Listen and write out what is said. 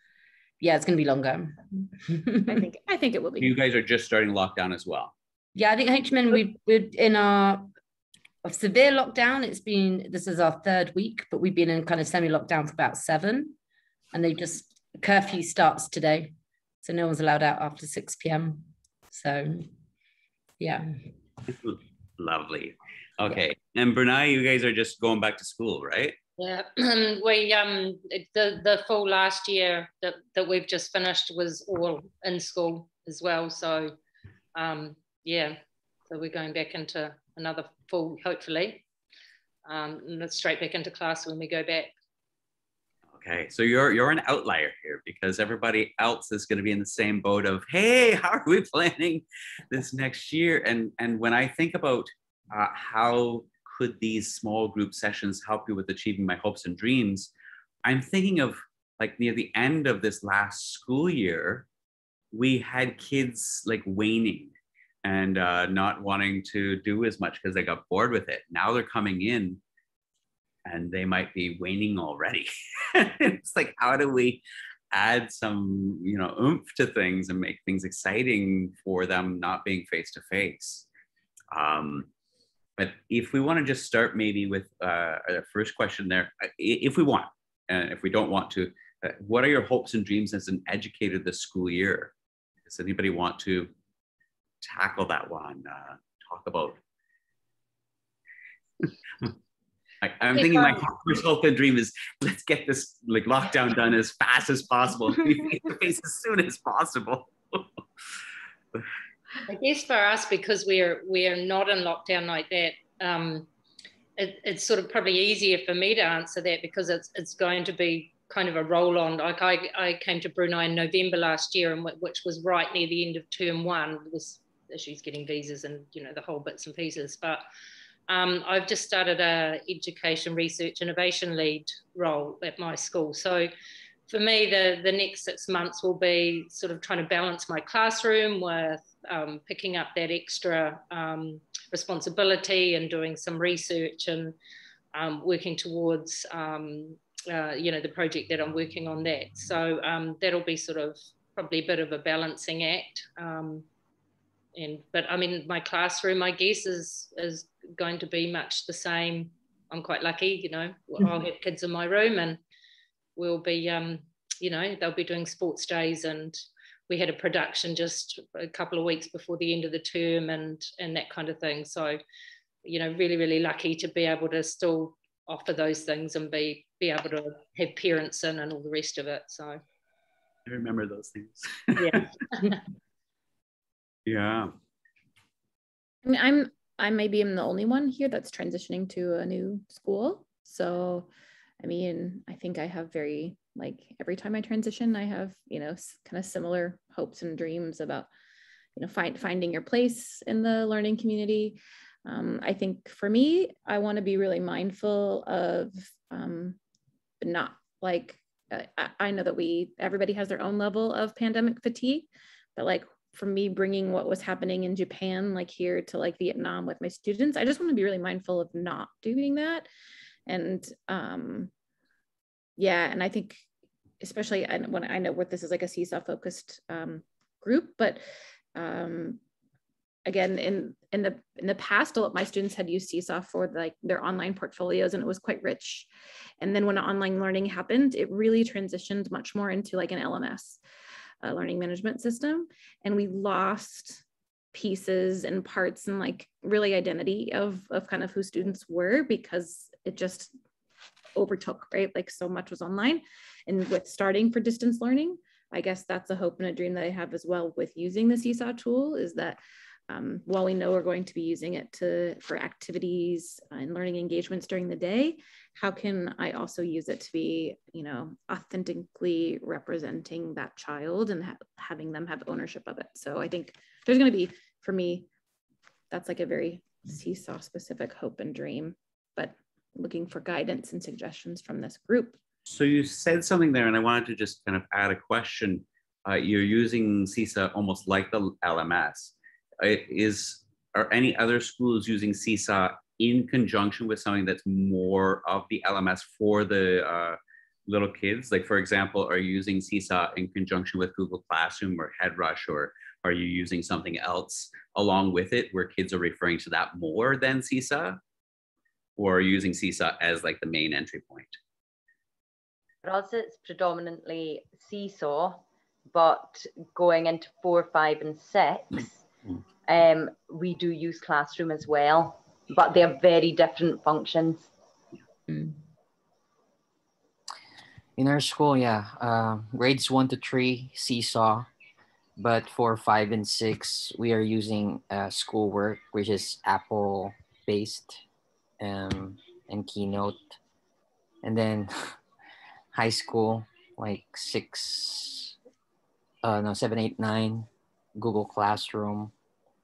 yeah, it's going to be longer. Mm-hmm. I think I think it will be. You guys are just starting lockdown as well. Yeah, I think Ho Chi Minh we we're in our of severe lockdown. It's been this is our third week, but we've been in kind of semi lockdown for about seven, and they just curfew starts today, so no one's allowed out after six p.m. So, yeah. Lovely. Okay, yeah. and Brunei, you guys are just going back to school, right? Yeah, we um the the full last year that that we've just finished was all in school as well. So um yeah, so we're going back into another full hopefully, um and straight back into class when we go back. Okay, so you're you're an outlier here because everybody else is going to be in the same boat of hey, how are we planning this next year? And and when I think about uh, how could these small group sessions help you with achieving my hopes and dreams? I'm thinking of like near the end of this last school year, we had kids like waning and uh, not wanting to do as much because they got bored with it. Now they're coming in and they might be waning already. it's like, how do we add some, you know, oomph to things and make things exciting for them not being face to face? But if we want to just start maybe with uh, the first question there, if we want, and if we don't want to, uh, what are your hopes and dreams as an educator this school year? Does anybody want to tackle that one? Uh, talk about. I, I'm thinking my first hope and dream is let's get this like lockdown done as fast as possible, face to face as soon as possible. I guess for us, because we're we're not in lockdown like that, um, it, it's sort of probably easier for me to answer that because it's it's going to be kind of a roll on. Like I, I came to Brunei in November last year, and which was right near the end of term one. Was issues getting visas and you know the whole bits and pieces, but. Um, I've just started a education research innovation lead role at my school. So for me, the, the next six months will be sort of trying to balance my classroom with um, picking up that extra um, responsibility and doing some research and um, working towards um, uh, you know the project that I'm working on that. So um, that'll be sort of probably a bit of a balancing act. Um, and but I mean my classroom I guess is is going to be much the same. I'm quite lucky, you know. I'll have kids in my room and we'll be um, you know they'll be doing sports days and we had a production just a couple of weeks before the end of the term and and that kind of thing. So you know really really lucky to be able to still offer those things and be be able to have parents in and all the rest of it. So. I remember those things. Yeah. Yeah. I mean, I'm I maybe am the only one here that's transitioning to a new school. So, I mean, I think I have very like every time I transition, I have, you know, kind of similar hopes and dreams about, you know, find, finding your place in the learning community. Um, I think for me, I want to be really mindful of um, not like, uh, I, I know that we, everybody has their own level of pandemic fatigue, but like for me bringing what was happening in Japan, like here to like Vietnam with my students, I just want to be really mindful of not doing that. And um, yeah and i think especially when i know what this is like a seesaw focused um, group but um, again in in the in the past all of my students had used seesaw for like their online portfolios and it was quite rich. And then when online learning happened it really transitioned much more into like an lms a learning management system. And we lost pieces and parts and like really identity of of kind of who students were because it just overtook, right? Like so much was online. And with starting for distance learning, I guess that's a hope and a dream that I have as well with using the Seesaw tool is that um, while we know we're going to be using it to for activities and learning engagements during the day, how can I also use it to be, you know, authentically representing that child and ha having them have ownership of it? So I think there's going to be, for me, that's like a very seesaw specific hope and dream. But looking for guidance and suggestions from this group. So you said something there, and I wanted to just kind of add a question. Uh, you're using Seesaw almost like the LMS. Is are any other schools using Seesaw in conjunction with something that's more of the LMS for the uh, little kids? Like, for example, are you using Seesaw in conjunction with Google Classroom or HeadRush, or are you using something else along with it where kids are referring to that more than Seesaw? Or using Seesaw as like the main entry point? For us, it's predominantly Seesaw, but going into four, five, and six, mm-hmm. um, we do use Classroom as well, but they're very different functions. Mm. In our school, yeah, uh, grades one to three, Seesaw, but for five and six, we are using uh, schoolwork, which is Apple based um, and Keynote. And then high school, like six, uh, no, seven, eight, nine, Google Classroom.